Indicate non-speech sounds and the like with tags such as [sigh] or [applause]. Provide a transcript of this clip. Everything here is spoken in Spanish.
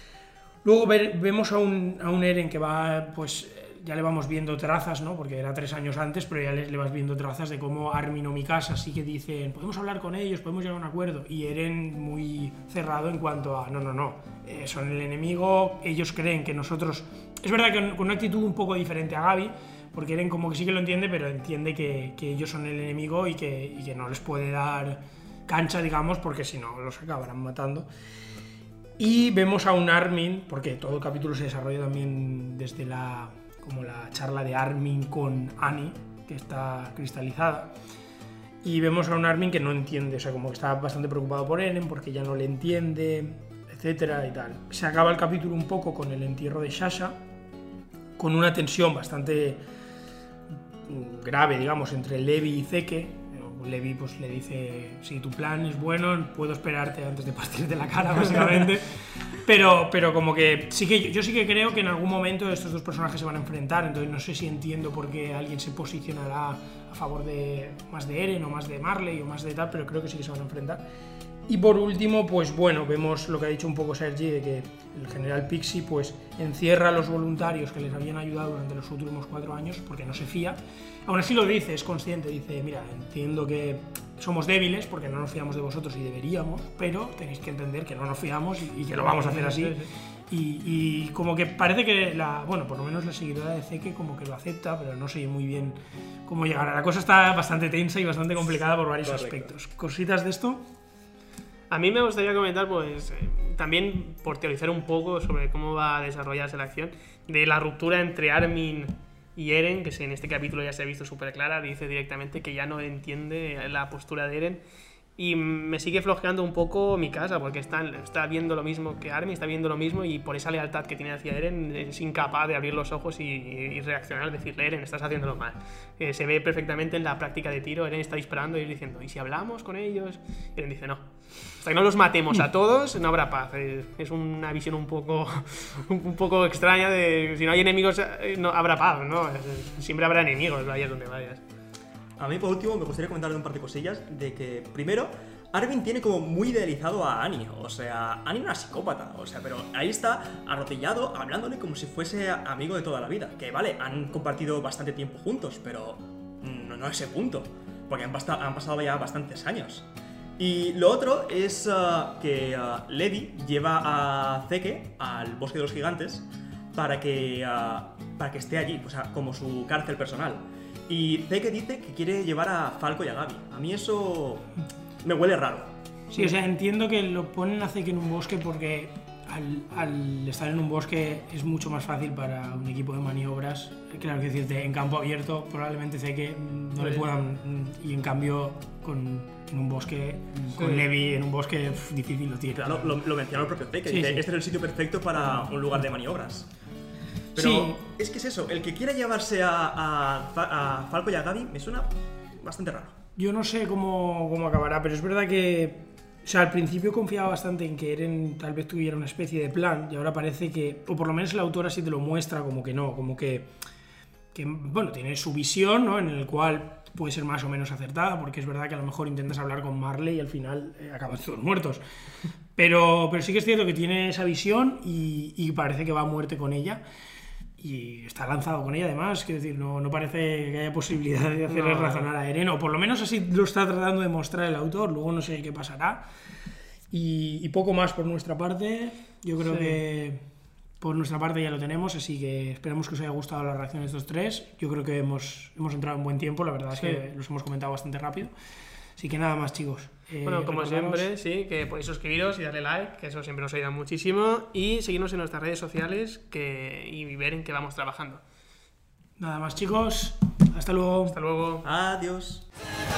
Luego vemos a un, a un Eren que va, pues ya le vamos viendo trazas, ¿no? Porque era tres años antes, pero ya le, vas viendo trazas de cómo Armin o Mikasa sí que dicen, podemos hablar con ellos, podemos llegar a un acuerdo. Y Eren muy cerrado en cuanto a, no, no, no, eh, son el enemigo, ellos creen que nosotros... Es verdad que con, una actitud un poco diferente a Gaby, porque Eren como que sí que lo entiende, pero entiende que, que ellos son el enemigo y que, y que no les puede dar cancha, digamos, porque si no los acabarán matando. Y vemos a un Armin, porque todo el capítulo se desarrolla también desde la, como la charla de Armin con Annie, que está cristalizada. Y vemos a un Armin que no entiende, o sea, como que está bastante preocupado por Eren, porque ya no le entiende, etcétera y tal. Se acaba el capítulo un poco con el entierro de Shasha, con una tensión bastante mm, grave, digamos, entre Levi y Zeke. Levi pues le dice, si tu plan es bueno, puedo esperarte antes de partirte la cara, básicamente. [laughs] pero, pero como que sí que yo, yo sí que creo que en algún momento estos dos personajes se van a enfrentar, entonces no sé si entiendo por qué alguien se posicionará a favor de más de Eren o más de Marley o más de tal, pero creo que sí que se van a enfrentar. Y por último, pues bueno, vemos lo que ha dicho un poco Sergi, de que el general Pixie pues encierra a los voluntarios que les habían ayudado durante los últimos cuatro años porque no se fía. Aún así lo dice, es consciente, dice, mira, entiendo que somos débiles porque no nos fiamos de vosotros y deberíamos, pero tenéis que entender que no nos fiamos y, que lo vamos a hacer así. Y, y como que parece que la, bueno, por lo menos la seguidora de Zeke como que lo acepta, pero no sé muy bien cómo llegar. La cosa está bastante tensa y bastante complicada por varios Correcto. aspectos. ¿Cositas de esto? A mí me gustaría comentar, pues, eh, también por teorizar un poco sobre cómo va a desarrollarse la acción, de la ruptura entre Armin y Eren, que en este capítulo ya se ha visto súper clara, dice directamente que ya no entiende la postura de Eren. Y me sigue flojeando un poco mi casa, porque está, está viendo lo mismo que Armin, está viendo lo mismo y por esa lealtad que tiene hacia Eren es incapaz de abrir los ojos y, y reaccionar, decirle, Eren, estás haciéndolo mal. Eh, se ve perfectamente en la práctica de tiro, Eren está disparando y diciendo, ¿y si hablamos con ellos? Eren dice, no. Hasta que no los matemos a [laughs] todos, no habrá paz. Eh, Es una visión un poco, [laughs] un poco extraña de si no hay enemigos, eh, no habrá paz, ¿no? Siempre habrá enemigos, vayas donde vayas. A mí, por último, me gustaría comentar un par de cosillas de que, primero, Armin tiene como muy idealizado a Annie. O sea, Annie es una psicópata. O sea, pero ahí está arrodillado, hablándole como si fuese amigo de toda la vida. Que vale, han compartido bastante tiempo juntos, pero no, no a ese punto. Porque han, han pasado ya bastantes años. Y lo otro es ah, que ah, Levi lleva a Zeke al bosque de los gigantes para que, ah, para que esté allí, como su cárcel personal. Y Zeke dice que quiere llevar a Falco y a Gaby. A mí eso me huele raro. Sí, o sea, entiendo que lo ponen a Zeke en un bosque porque al, al estar en un bosque es mucho más fácil para un equipo de maniobras. Claro que decirte, en campo abierto probablemente Zeke no le Sí. puedan. Y en cambio, con, en un bosque, mm, con Sí. Levi en un bosque pf, difícil lo tiene. Claro, lo, lo mencionó el propio Zeke. Sí, dice, sí. este es el sitio perfecto para un lugar de maniobras. Pero Sí. es que es eso, el que quiera llevarse a, a a Falco y a Gaby me suena bastante raro. Yo no sé cómo, cómo acabará, pero es verdad que. O sea, al principio confiaba bastante en que Eren tal vez tuviera una especie de plan, y ahora parece que. O por lo menos la autora sí te lo muestra como que no, como que. que bueno, tiene su visión, ¿no? En el cual puede ser más o menos acertada, porque es verdad que a lo mejor intentas hablar con Marley y al final eh, acaban todos muertos. Pero, pero sí que es cierto que tiene esa visión y, y parece que va a muerte con ella. Y está lanzado con ella, además, quiero decir, no, no parece que haya posibilidad de hacerle No. razonar a Eren, o por lo menos así lo está tratando de mostrar el autor, luego no sé qué pasará. Y, y poco más por nuestra parte, yo creo Sí. que por nuestra parte ya lo tenemos, así que esperemos que os haya gustado la reacción de estos tres. Yo creo que hemos, hemos entrado en buen tiempo, la verdad Sí. es que los hemos comentado bastante rápido. Así que nada más, chicos. Eh, Bueno, como siempre, sí, que podéis suscribiros y darle like, que eso siempre nos ayuda muchísimo. Y seguirnos en nuestras redes sociales que, y ver en qué vamos trabajando. Nada más, chicos. Hasta luego. Hasta luego. Adiós.「